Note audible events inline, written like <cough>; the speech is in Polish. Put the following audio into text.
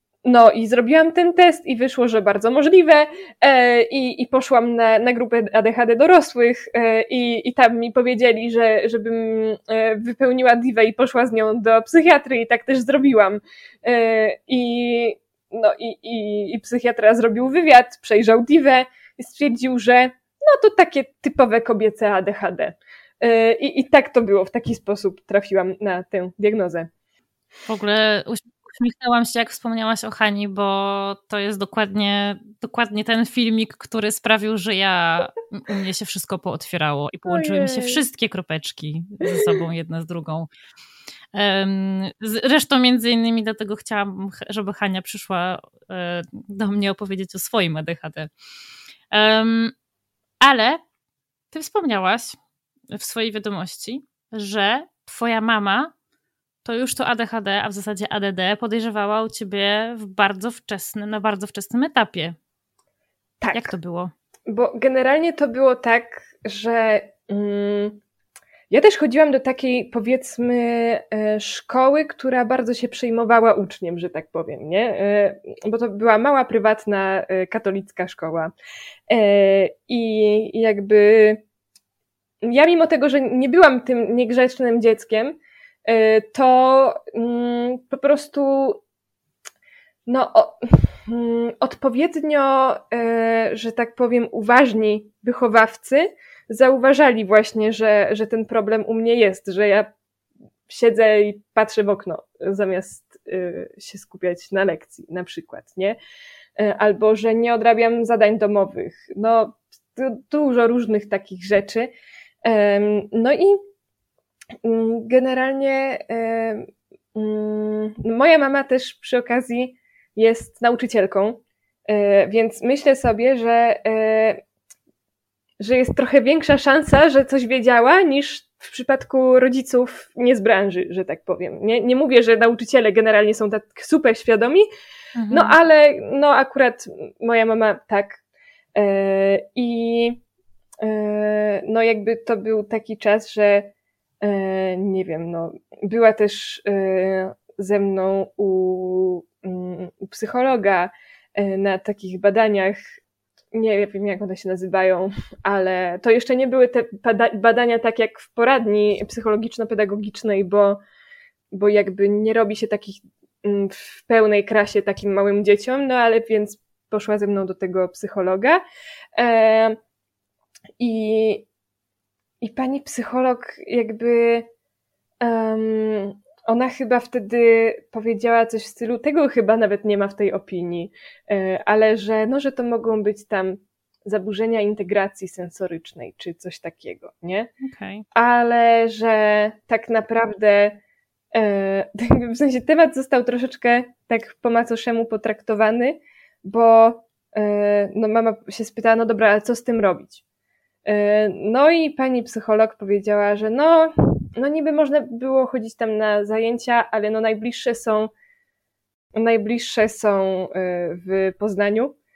No i zrobiłam ten test i wyszło, że bardzo możliwe e, i, i poszłam na, na grupę ADHD dorosłych e, i, i tam mi powiedzieli, że żebym e, wypełniła divę i poszła z nią do psychiatry i tak też zrobiłam. E, I, no, i, i, i psychiatra zrobił wywiad, przejrzał divę i stwierdził, że no to takie typowe kobiece ADHD. E, I, I tak to było, w taki sposób trafiłam na tę diagnozę. W ogóle uśmiechnęłam się, jak wspomniałaś o Hani, bo to jest dokładnie, dokładnie ten filmik, który sprawił, że ja, u mnie się wszystko pootwierało i połączyły mi się wszystkie kropeczki ze sobą, jedna z drugą. Zresztą między innymi dlatego chciałam, żeby Hania przyszła e, do mnie opowiedzieć o swoim ADHD. Ale ty wspomniałaś w swojej wiadomości, że twoja mama to już to ADHD, a w zasadzie ADD podejrzewała u ciebie w bardzo wczesnym, na bardzo wczesnym etapie. Tak. Jak to było? Bo generalnie to było tak, że mm, ja też chodziłam do takiej, powiedzmy, e, szkoły, która bardzo się przejmowała uczniem, że tak powiem, nie? E, bo to była mała, prywatna, e, katolicka szkoła. I jakby ja mimo tego, że nie byłam tym niegrzecznym dzieckiem, to mm, po prostu no, mm, odpowiednio, y, że tak powiem, uważni wychowawcy zauważali właśnie, że, że ten problem u mnie jest, że ja siedzę i patrzę w okno zamiast y, się skupiać na lekcji, na przykład, nie? Albo że nie odrabiam zadań domowych. No, dużo różnych takich rzeczy. No i generalnie mm, moja mama też przy okazji jest nauczycielką, e, więc myślę sobie, że, e, że jest trochę większa szansa, że coś wiedziała niż w przypadku rodziców nie z branży, że tak powiem. Nie, nie mówię, że nauczyciele generalnie są tak super świadomi, mhm. no ale no akurat moja mama tak. E, I no jakby to był taki czas, że E, nie wiem, no, była też e, ze mną u, mm, u psychologa e, na takich badaniach, nie wiem jak one się nazywają, ale to jeszcze nie były te badania tak jak w poradni psychologiczno-pedagogicznej, bo, bo jakby nie robi się takich mm, w pełnej krasie takim małym dzieciom, no ale więc poszła ze mną do tego psychologa. E, I, i pani psycholog jakby um, ona chyba wtedy powiedziała coś w stylu, tego chyba nawet nie ma w tej opinii, e, ale że, no, że to mogą być tam zaburzenia integracji sensorycznej, czy coś takiego, nie? Okay. Ale że tak naprawdę e, <laughs> w sensie temat został troszeczkę tak po macoszemu potraktowany, bo e, no mama się spytała, no dobra, a co z tym robić? No i pani psycholog powiedziała, że no, no niby można było chodzić tam na zajęcia, ale no najbliższe są najbliższe są w Poznaniu,